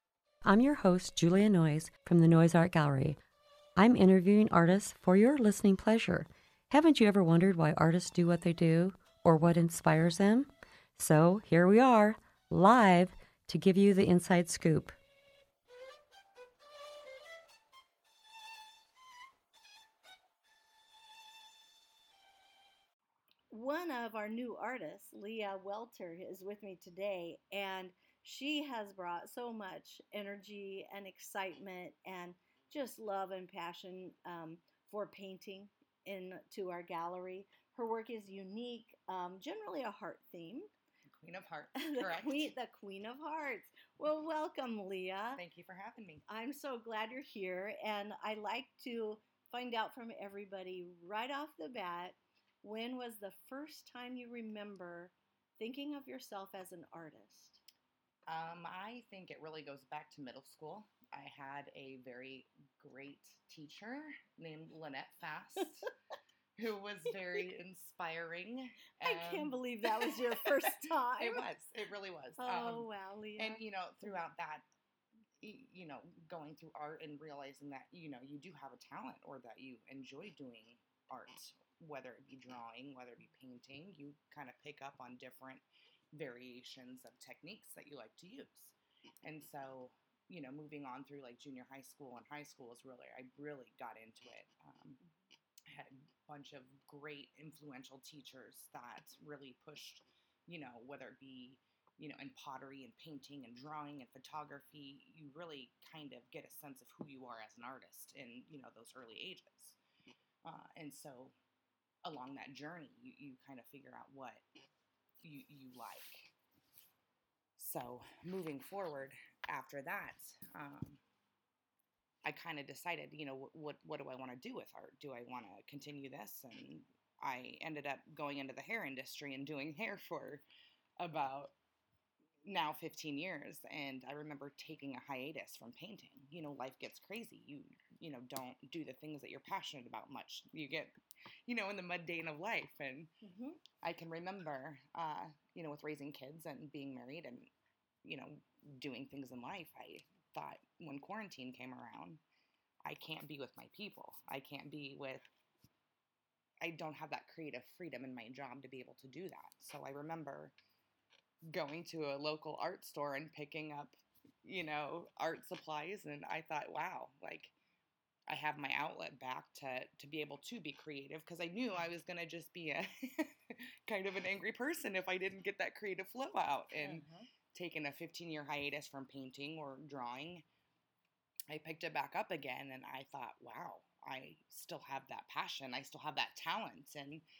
I'm your host, Julia Noyes from the Noyes Art Gallery. I'm interviewing artists for your listening pleasure. Haven't you ever wondered why artists do what they do or what inspires them? So here we are, live, to give you the inside scoop. One of our new artists, Leah Welter, is with me today, and she has brought so much energy and excitement and just love and passion um, for painting into our gallery. Her work is unique, um, generally a heart theme. Queen of Hearts, the correct? Queen, the Queen of Hearts. Well, welcome, Leah. Thank you for having me. I'm so glad you're here, and I like to find out from everybody right off the bat when was the first time you remember thinking of yourself as an artist? Um, I think it really goes back to middle school. I had a very great teacher named Lynette Fast. who was very inspiring. I can't believe that was your first time. it was. It really was. Oh, um, wow, Leah. And, you know, throughout that, you know, going through art and realizing that, you know, you do have a talent or that you enjoy doing art, whether it be drawing, whether it be painting, you kind of pick up on different variations of techniques that you like to use. And so, you know, moving on through like junior high school and high school is really, I really got into it. Um, had a bunch of great influential teachers that really pushed, you know, whether it be, you know, in pottery and painting and drawing and photography, you really kind of get a sense of who you are as an artist in, you know, those early ages. Uh, and so along that journey, you, you kind of figure out what you, you like. So moving forward after that, um, I kind of decided, you know, what what do I want to do with art? Do I want to continue this? And I ended up going into the hair industry and doing hair for about now 15 years and i remember taking a hiatus from painting you know life gets crazy you you know don't do the things that you're passionate about much you get you know in the mundane of life and mm-hmm. i can remember uh, you know with raising kids and being married and you know doing things in life i thought when quarantine came around, I can't be with my people. I can't be with I don't have that creative freedom in my job to be able to do that. So I remember going to a local art store and picking up, you know, art supplies and I thought, wow, like I have my outlet back to to be able to be creative because I knew I was going to just be a kind of an angry person if I didn't get that creative flow out and uh-huh taken a 15 year hiatus from painting or drawing, I picked it back up again and I thought, wow, I still have that passion. I still have that talent. And